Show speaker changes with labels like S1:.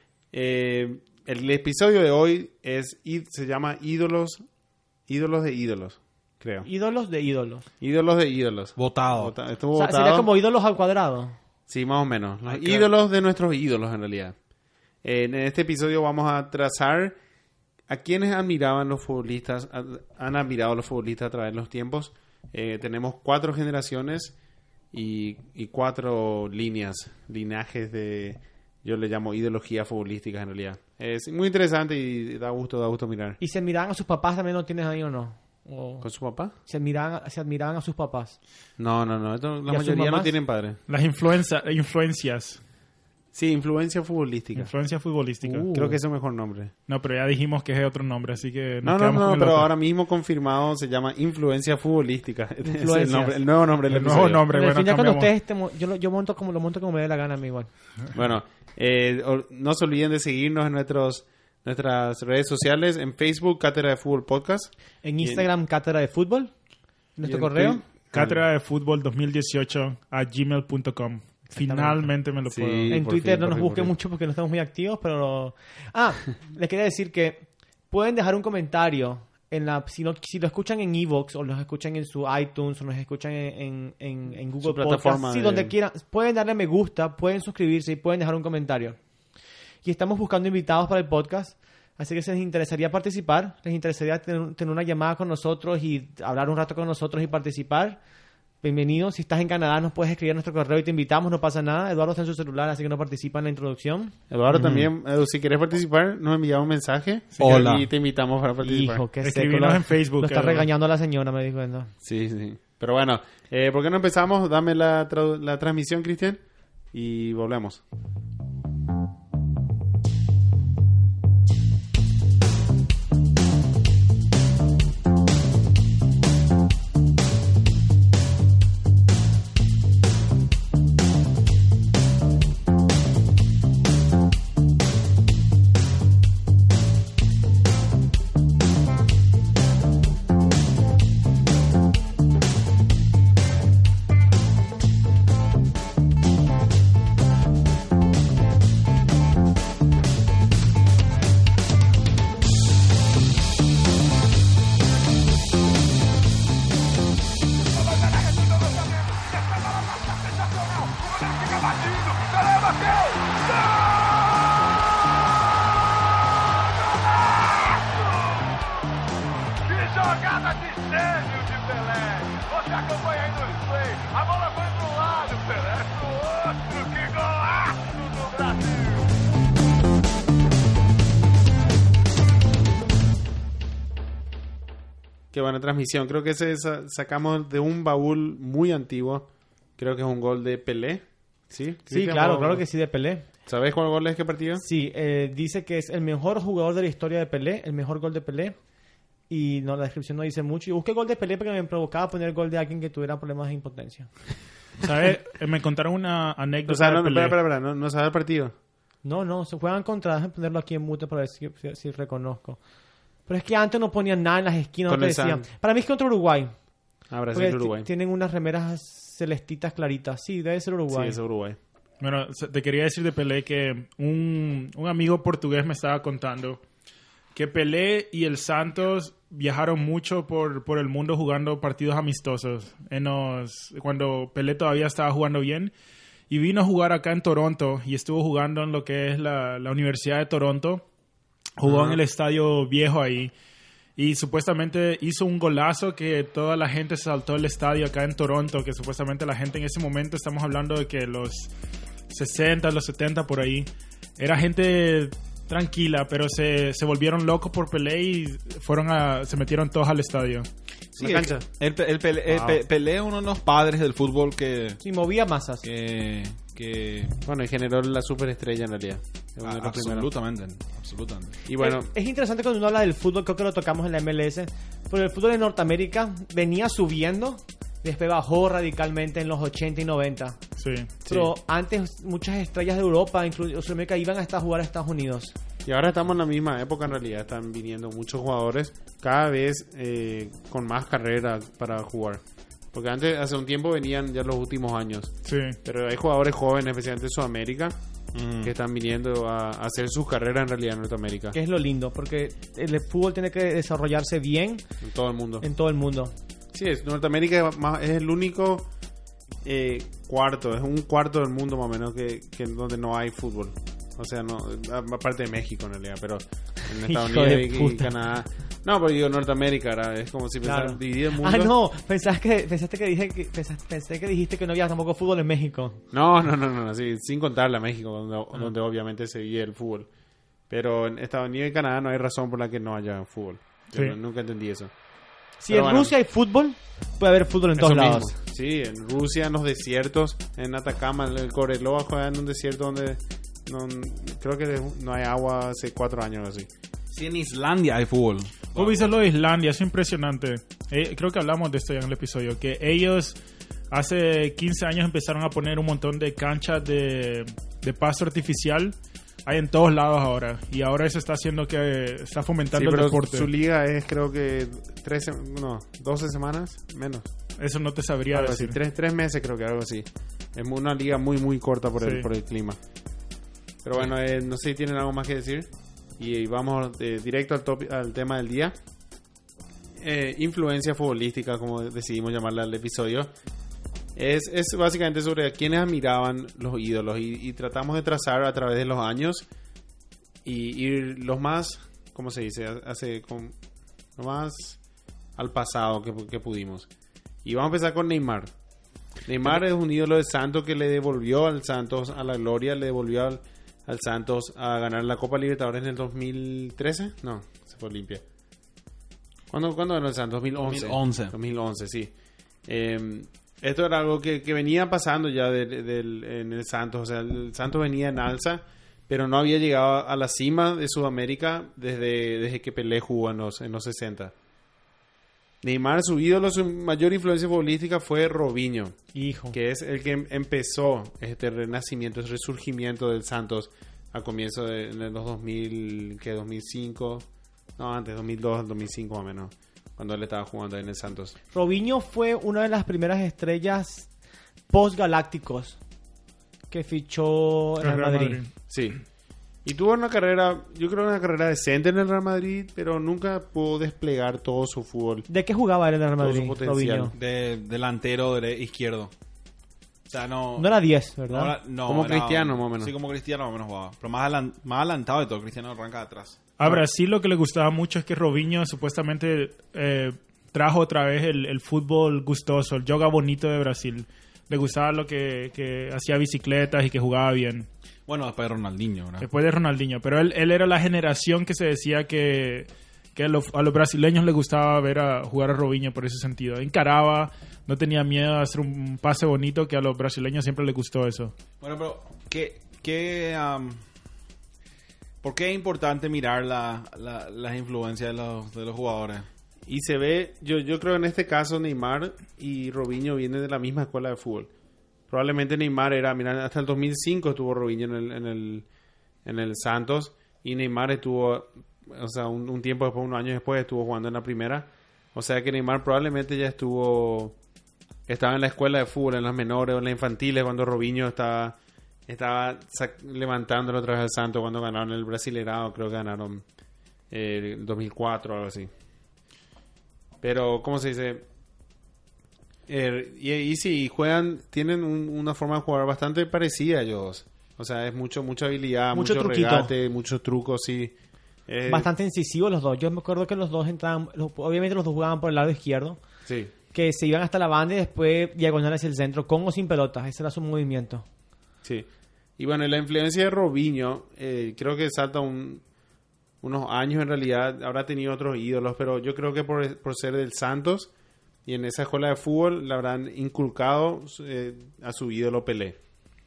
S1: Eh, el episodio de hoy es id- se llama Ídolos, Ídolos de Ídolos, creo.
S2: Ídolos de ídolos.
S1: Ídolos de Ídolos.
S3: Votado.
S1: Vota- estuvo
S2: O sea,
S1: votado.
S2: sería como ídolos al cuadrado.
S1: Sí, más o menos. Los
S3: Ah, claro.
S1: ídolos de nuestros ídolos, en realidad. En este episodio vamos a trazar a quienes admiraban los futbolistas, a- han admirado los futbolistas a través de los tiempos. Eh, tenemos cuatro generaciones y, y cuatro líneas, linajes de, yo le llamo ideología futbolística en realidad. Es muy interesante y da gusto, da gusto mirar.
S2: Y se miraban a sus papás también, ¿no tienes ahí o no? O-
S1: ¿Con su papá?
S2: se, miraban, se admiraban a sus papás.
S1: No, no, no. esto- la
S2: ¿Y a sus
S1: mayoría no
S2: mamás?
S1: tienen padre.
S3: Las influenza- influencias.
S1: Sí, influencia futbolística.
S3: Influencias futbolísticas.
S2: Uh.
S1: Creo que es un mejor nombre.
S3: No, pero ya dijimos que es de otro nombre, así que. nos
S1: No, no,
S3: quedamos
S1: no,
S3: con el
S1: pero
S3: otro.
S1: ahora mismo confirmado se llama Influencia Futbolística. Ese Es
S2: Influencias.
S1: el, nombre- el nuevo nombre del
S3: El nuevo
S1: episodio.
S3: nombre,
S2: Pero al
S3: bueno,
S2: final cuando
S3: cambiamos.
S2: ustedes, te mo- yo, lo, yo monto como, lo monto como me dé la gana a mí igual.
S1: Bueno, eh, o- no se olviden de seguirnos en nuestros, nuestras redes sociales, en Facebook, Cátedra de Fútbol Podcast.
S2: En
S1: Y en-
S2: Instagram, Cátedra de Fútbol.
S1: Y en
S2: Nuestro correo.
S1: Twi-
S3: Cátedra de fútbol 2018 a gmail.com. Finalmente me lo
S1: Sí.
S3: puedo.
S1: Y
S2: en
S1: por
S2: Twitter
S1: fin,
S2: no
S1: por
S2: nos
S1: fin,
S2: busquen
S1: por fin.
S2: mucho porque no estamos muy activos, pero... Ah, les quería decir que pueden dejar un comentario. En la, si, no- si lo escuchan en Evox o los escuchan en su iTunes o nos escuchan en, en- en- en Google
S1: Su plataforma
S2: Podcast, sí,
S1: de-
S2: donde quieran, pueden darle me gusta, pueden suscribirse y pueden dejar un comentario. Y estamos buscando invitados para el podcast, así que si les interesaría participar, les interesaría tener, tener una llamada con nosotros y hablar un rato con nosotros y participar, Bienvenido. Si estás en Canadá, nos puedes escribir a nuestro correo y te invitamos. No pasa nada. Eduardo está en su celular, así que no participa en la introducción.
S1: Eduardo también, Edu, si quieres participar, nos envía un mensaje
S3: Hola.
S1: y te invitamos para participar.
S2: Hijo, qué seco.
S3: Escribinos
S2: Lo-
S3: en Facebook,
S2: Lo está
S3: Eduardo.
S2: regañando a la señora, me dijo. ¿no?
S1: Sí, sí. Pero bueno, eh, ¿por qué no empezamos? Dame la, trau- la transmisión, Cristian, y volvemos.
S4: Que jogada de gênio de Pelé! Você acompanha aí no replay. A bola foi pro lado, Pelé pro outro. Que golaço do Brasil!
S1: Qué buena transmisión. Creo que ese sa- sacamos de un baúl muy antiguo. Creo que es un gol de Pelé. ¿Sí?
S2: Sí, claro, claro que sí, de Pelé.
S1: ¿Sabes cuál gol es que partido?
S2: Sí, eh, dice que es el mejor jugador de la historia de Pelé, el mejor gol de Pelé. Y no, la descripción no dice mucho. Yo busqué gol de Pelé porque me provocaba poner gol de alguien que tuviera problemas de impotencia.
S3: ¿Sabes? Eh, Me contaron una anécdota.
S1: O sea, no,
S3: de
S1: no, espera,
S3: Pelé.
S1: espera, espera, no, no sabes el partido.
S2: No, no, se juegan contra. Déjame ponerlo aquí en mute para ver si, si- si reconozco. Pero es que antes no ponían nada en las esquinas, no
S1: Con
S2: te
S1: el Sam.
S2: decían. Para mí es contra Uruguay.
S1: Ah,
S2: Porque
S1: Brasil,
S2: ti-
S1: Uruguay. Sí,
S2: Tienen unas remeras celestitas claritas. Sí, debe ser Uruguay.
S1: es Uruguay.
S3: Bueno, se- te quería decir de Pelé que un, un amigo portugués me estaba contando que Pelé y el Santos viajaron mucho por, por el mundo jugando partidos amistosos. En los- cuando Pelé todavía estaba jugando bien y vino a jugar acá en Toronto y estuvo jugando en lo que es la, la Universidad de Toronto. Jugó en el estadio viejo ahí y supuestamente hizo un golazo que toda la gente se saltó el estadio acá en Toronto, que supuestamente la gente en ese momento estamos hablando de que los 60, los 70 por ahí. Era gente tranquila, pero se, se volvieron locos por Pelé y fueron a, se metieron todos al estadio.
S5: Sí,
S1: Una cancha.
S5: El, el Pelé, el
S3: Wow.
S5: Pe- Pelé es uno de los padres del fútbol que,
S2: Sí, movía masas.
S5: que, que-
S1: Bueno, y generó la superestrella en realidad. Es uno de los primeros.
S5: absolutamente, absolutamente.
S1: Y bueno,
S2: es, es interesante cuando uno habla del fútbol, creo que lo tocamos en la MLS, pero el fútbol en Norteamérica venía subiendo, después bajó radicalmente en los 80 y 90.
S3: Sí.
S2: Pero antes muchas estrellas de Europa, incluso Sudamérica, iban hasta jugar a Estados Unidos.
S1: Y ahora estamos en la misma época en realidad, están viniendo muchos jugadores cada vez eh, con más carrera para jugar. Porque antes, hace un tiempo venían ya los últimos años.
S3: Sí.
S1: Pero hay jugadores jóvenes, especialmente en Sudamérica,
S2: Mm.
S1: que están viniendo a a hacer sus carreras en realidad en Norteamérica.
S2: Que es lo lindo, porque el fútbol tiene que desarrollarse bien
S1: En todo el mundo.
S2: en todo el mundo.
S1: Sí, es, Norteamérica es más- es el único eh, cuarto, es un cuarto del mundo más o menos que, que donde no hay fútbol. O sea, no, a- aparte de México en realidad, pero en Estados
S2: Hijo
S1: Unidos
S2: de
S1: y- y,
S2: puta.
S1: Canadá. No, pero digo Norteamérica, ¿verdad? es como si pensara
S2: Claro.
S1: dividir el mundo.
S2: Ah, no, pensaste que, pensaste que dije que pensas- pensé que dijiste que no había tampoco fútbol en México.
S1: No, no, no, no, no, sí, sin contarle a México, donde, donde obviamente se vive el fútbol. Pero en Estados Unidos y Canadá no hay razón por la que no haya fútbol. Yo
S3: Sí.
S1: no- nunca entendí eso.
S2: Si
S1: Pero
S2: en
S1: bueno.
S2: Rusia hay fútbol, puede haber fútbol en todos
S1: Eso
S2: lados.
S1: mismo. Sí, en Rusia, en los desiertos, en Atacama, en el Coreloa juegan en un desierto donde no, creo que de- no hay agua hace cuatro años o así.
S5: Si en Islandia hay fútbol.
S3: Vos viste lo de Islandia, es impresionante. Eh, creo que hablamos de esto ya en el episodio, que ellos hace 15 años empezaron a poner un montón de canchas de, de pasto artificial. Hay en todos lados ahora. Y ahora eso está haciendo que está
S1: Sí,
S3: fomentando el
S1: pero
S3: deporte.
S1: su liga es creo que 13, no, 12 semanas menos.
S3: Eso no te sabría
S1: Algo así,
S3: decir.
S1: tres, tres meses creo que algo así. Es mu- una liga muy, muy corta por, el,
S3: Sí.
S1: por el clima. Pero bueno, eh, no sé si tienen algo más que decir. Y, vamos eh, directo al, topi- al tema del día. Eh, influencia futbolística, como decidimos llamarla al episodio. Es, es básicamente sobre a quienes admiraban los ídolos y, y tratamos de trazar a través de los años y ir los más, ¿cómo se dice? Hace con, lo más al pasado que, que pudimos. Y vamos a empezar con Neymar. Neymar es un ídolo de Santos que le devolvió al Santos a la gloria, le devolvió al, al Santos a ganar la Copa Libertadores en el 2013. No, se fue limpia. ¿Cuándo, cuándo ganó el Santos? 2011.
S5: 2011.
S1: 2011, sí. Eh, esto era algo que, que venía pasando ya del- del- en el Santos. O sea, el Santos venía en alza, pero no había llegado a la cima de Sudamérica desde, desde que Pelé jugó en los, en los 60. Neymar, su ídolo, su mayor influencia futbolística fue Robinho,
S2: Hijo.
S1: que es el que em- empezó este renacimiento, el resurgimiento del Santos a comienzo de en los 2000, que 2005, no, antes, 2002, 2005 más o menos, cuando él estaba jugando ahí en el Santos.
S2: Robinho fue una de las primeras estrellas postgalácticos que fichó el
S3: El
S2: Real
S3: Real
S2: Madrid.
S3: Madrid.
S1: Sí. Y tuvo una carrera, yo creo una carrera decente en el Real Madrid, pero nunca pudo desplegar todo su fútbol.
S2: ¿De qué jugaba él en el Real
S1: Todo su
S2: Madrid,
S1: potencial.
S2: Robinho?
S5: De delantero de izquierdo. O sea, no.
S2: No era 10, ¿verdad?
S5: no era- no,
S1: Como
S5: era-
S1: Cristiano, más o menos.
S5: Sí, como Cristiano, más o menos jugaba. Pero más, adelan- más adelantado de todo, Cristiano arranca de atrás.
S3: A Brasil lo que le gustaba mucho es que Robinho supuestamente eh, trajo otra vez el, el fútbol gustoso, el yoga bonito de Brasil. Le gustaba lo que, que hacía bicicletas y que jugaba bien.
S5: Bueno, después de Ronaldinho, ¿verdad?
S3: Después de Ronaldinho. Pero él, él era la generación que se decía que, que a, los, a los brasileños les gustaba ver a jugar a Robinho por ese sentido. Encaraba, no tenía miedo a hacer un pase bonito que a los brasileños siempre les gustó eso.
S5: Bueno, pero ¿qué, qué, am, ¿por qué es importante mirar la, la- las influencias de los, de los jugadores?
S1: Y se ve, yo, yo creo en este caso Neymar y Robinho vienen de la misma escuela de fútbol. Probablemente Neymar era, mira, hasta el 2005 estuvo Robinho en el, en el, en el Santos y Neymar estuvo, o sea, un, un tiempo después, unos años después, estuvo jugando en la primera. O sea que Neymar probablemente ya estuvo, estaba en la escuela de fútbol, en las menores o en las infantiles, cuando Robinho estaba, estaba sac- levantándolo otra vez al Santos cuando ganaron el Brasilerado, creo que ganaron eh, el 2004 o algo así. Pero, ¿cómo se dice? Eh, y, y sí, juegan, tienen un- una forma de jugar bastante parecida a ellos. O sea, es mucho, mucha habilidad, mucho,
S2: Mucho truquito.
S1: regate, muchos trucos, sí. Eh,
S2: Bastante incisivos los dos. Yo me acuerdo que los dos entraban, los- obviamente los dos jugaban por el lado izquierdo,
S1: Sí.
S2: que se iban hasta la banda y después diagonal hacia el centro, con o sin pelotas. Ese era su movimiento.
S1: Sí. Y bueno, y la influencia de Robinho, eh, creo que salta un- unos años en realidad. Habrá tenido otros ídolos, pero yo creo que por, por ser del Santos y en esa escuela de fútbol le habrán inculcado eh, a su ídolo Pelé.